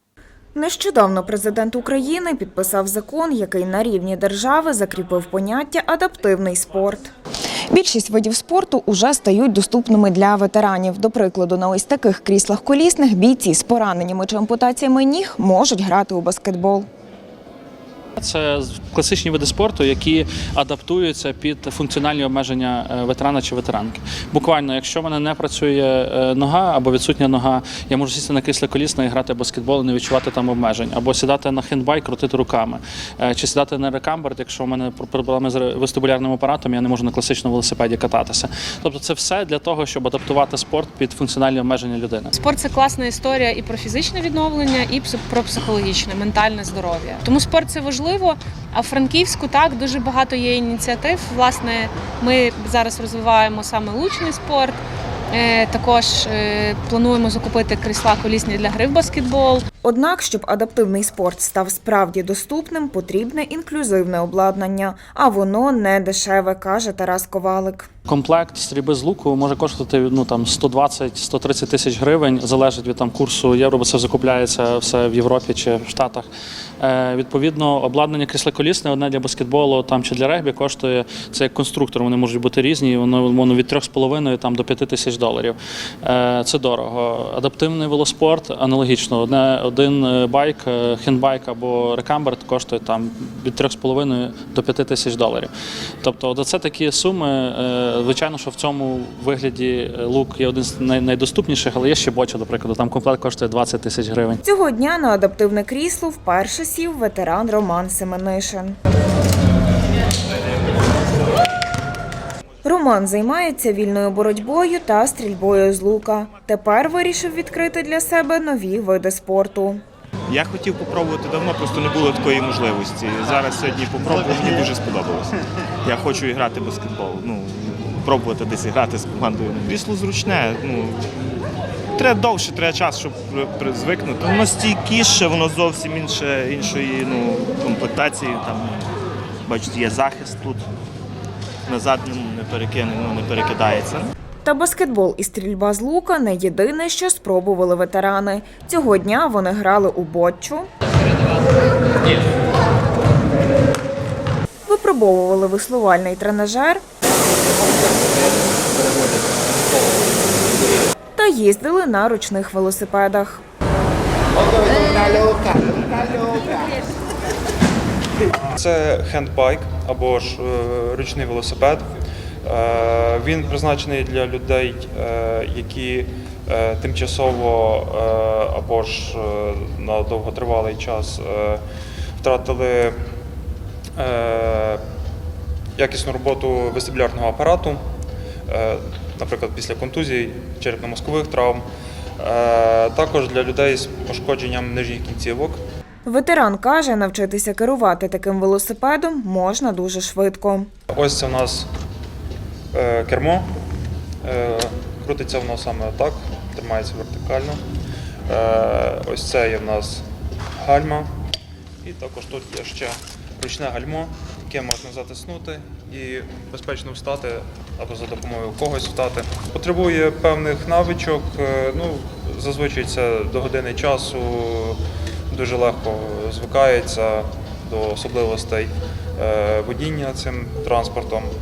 Нещодавно президент України підписав закон, який на рівні держави закріпив поняття адаптивний спорт. Більшість видів спорту уже стають доступними для ветеранів. До прикладу, на ось таких кріслах колісних бійці з пораненнями чи ампутаціями ніг можуть грати у баскетбол. Це класичні види спорту, які адаптуються під функціональні обмеження е, ветерана чи ветеранки. Буквально, якщо в мене не працює е, нога або відсутня нога, я можу сісти на крісло колісне і грати баскетбол і не відчувати там обмежень, або сідати на хендбайк, крутити руками, Е, чи сідати на рекамберт, якщо в мене проблеми з вестибулярним апаратом, я не можу на класичному велосипеді кататися. Тобто, це все для того, щоб адаптувати спорт під функціональні обмеження людини. Спорт це класна історія і про фізичне відновлення, і про психологічне, ментальне здоров'я. Тому спорт це важливо. А в Франківську так дуже багато є ініціатив. Власне, ми зараз розвиваємо саме лучний спорт. Е, Також е, плануємо закупити крісла колісні для гри в баскетбол. Однак, щоб адаптивний спорт став справді доступним, потрібне інклюзивне обладнання, а воно не дешеве, каже Тарас Ковалик. Комплект стрільби з луку може коштувати ну там 120-130 тисяч гривень, залежить від там курсу євро, бо це закупляється все в Європі чи в Штатах. Е, відповідно, обладнання крісло-колісне одне для баскетболу там чи для регбі коштує це як конструктор. Вони можуть бути різні. Воно воно від 3,5 там до 5 тисяч доларів. Е, це дорого. Адаптивний велоспорт аналогічно. Одне один е, байк, е, хендбайк або рекамберт коштує там від 3,5 до 5 тисяч доларів. Тобто, це такі суми. Е, Звичайно, що в цьому вигляді е, лук є один з найдоступніших, але є ще боча, до прикладу. Там комплект коштує 20 тисяч гривень. Цього дня на адаптивне крісло вперше сів ветеран Роман Семенишин. Роман займається вільною боротьбою та стрільбою з лука. Тепер вирішив відкрити для себе нові види спорту. Я хотів попробувати давно, просто не було такої можливості. Зараз сьогодні попробував, мені дуже сподобалось. Я хочу грати в баскетбол. Ну, пробувати десь грати з командою. Крісло зручне. Ну, треба довше, треба час, щоб звикнути. Воно стійкіше, воно зовсім інше, іншої ну, комплектації. Там, бачите, є захист тут. Назад не перекине, ну, не перекидається. Та баскетбол і стрільба з лука не єдине, що спробували ветерани. Цього дня вони грали у боччу. Випробовували веслувальний тренажер. Та їздили на ручних велосипедах. Це хендбайк або ж е, ручний велосипед. Е, Він призначений для людей, е, які е, тимчасово або ж на довготривалий час втратили якісну роботу вестибулярного апарату, наприклад, після контузій, черепно-мозкових травм. Також для людей з пошкодженням нижніх кінцівок. Ветеран каже, навчитися керувати таким велосипедом можна дуже швидко. Ось це в нас кермо. Е, крутиться воно саме так, тримається вертикально. Е, ось це є в нас гальма. І також тут є ще ручне гальмо, яке можна затиснути і безпечно встати або за допомогою когось встати. Потребує певних навичок. е, Ну, зазвичай це до години часу дуже легко звикається до особливостей е, водіння цим транспортом.